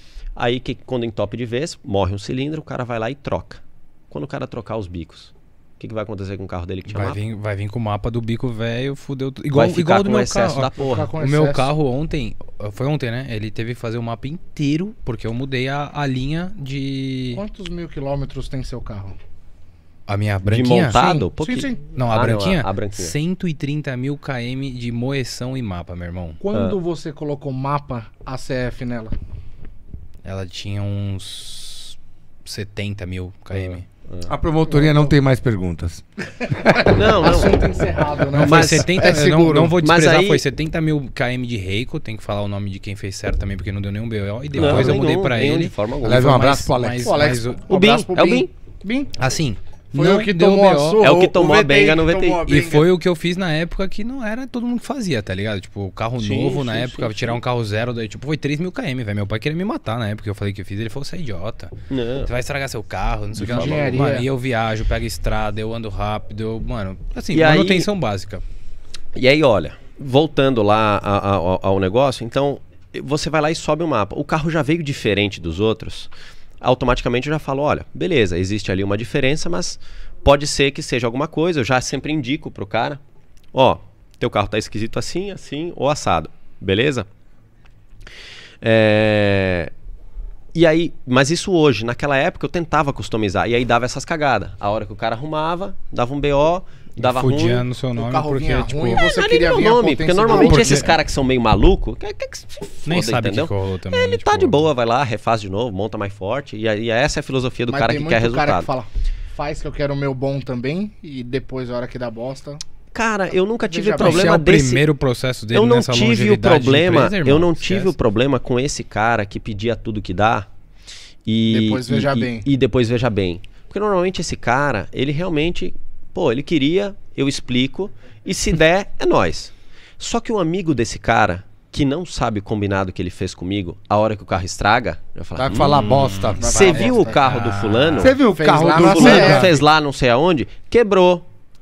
Aí que quando entope de vez, morre um cilindro, o cara vai lá e troca. Quando o cara trocar os bicos, o que, que vai acontecer com o carro dele que tinha Vai mapa? vir, vai vir com o mapa do bico velho, fudeu tudo. Igual, vai ficar igual do meu excesso carro. da porra. O meu carro ontem, foi ontem, né? Ele teve que fazer o mapa inteiro, porque eu mudei a, a linha de. Quantos mil quilômetros tem seu carro? A minha De branquinha? montado? Sim, Pouquinho. sim, sim. Não, a Ah, não, branquinha? a- a branquinha. 130 mil km de moeção e mapa, meu irmão. Quando Ah. você colocou mapa ACF nela? Ela tinha uns 70 mil km. A promotoria não tem mais perguntas. Não, não. Assunto encerrado, né? Não, Mas foi 70, é não, não vou desprezar, aí- foi 70 mil km de Reiko, tem que falar o nome de quem fez certo também, porque não deu nenhum BO. E Não, depois eu mudei nenhum ele. De forma alguma. Aliás, um abraço mais- pro Alex. mais- O Alex, mais- O Bin, abraço pro é o Bin. Bin. Assim, Foi não o que deu tomou a surra. É o que tomou a benga no VTI. tomou a E benga. foi o que eu fiz na época que não era todo mundo que fazia, tá ligado? Tipo, o carro Sim, novo na sim, época, sim, tirar sim. um carro zero, daí, tipo, foi 3 mil km, velho. Meu pai queria me matar na época que eu falei que eu fiz. Ele falou, você é idiota. Não. Você vai estragar seu carro, não sei o que. Mano, e eu viajo, pego estrada, eu ando rápido, eu, mano, assim, E aí- manutenção básica. E aí, olha, voltando lá a- a- ao, ao negócio, então você vai lá e sobe o mapa. O carro já veio diferente dos outros. Automaticamente eu já falo, olha, beleza, existe ali uma diferença, mas pode ser que seja alguma coisa. Eu já sempre indico pro cara, ó, teu carro tá esquisito assim, assim ou assado, beleza? É... E aí, mas isso hoje, naquela época eu tentava customizar e aí dava essas cagadas. A hora que o cara arrumava, dava um BO, dava ruim. Fudia no seu nome, carro porque, vinha tipo, ruim, É, você não é queria vir meu a nome, potência porque do- normalmente Porque- esses caras que são meio maluco, quer que se nem foda, sabe o entendeu? que rolou também. Ele tá tipo, de boa, vai lá, refaz de novo, monta mais forte. E, aí essa é a filosofia do Mas cara tem que muito quer resultado. cara que fala, faz que eu quero o meu bom também, e depois, a hora que dá bosta... Cara, eu nunca tive Veja bem, problema esse é o desse. primeiro processo dele Eu não nessa tive o longevidade de problema, empresa, irmão. eu não tive Esquece. o problema com esse cara que pedia tudo que dá. E Depois veja e- bem. E depois veja bem. Porque normalmente esse cara, ele realmente, pô, ele queria, eu explico, e se der, é nós. Só que o amigo desse cara, que não sabe o combinado que ele fez comigo, a hora que o carro estraga, vai falar: Vai falar bosta. Você viu o bosta. carro do fulano? Você viu o Fez carro lá do fulano CE. fez lá não sei aonde, quebrou.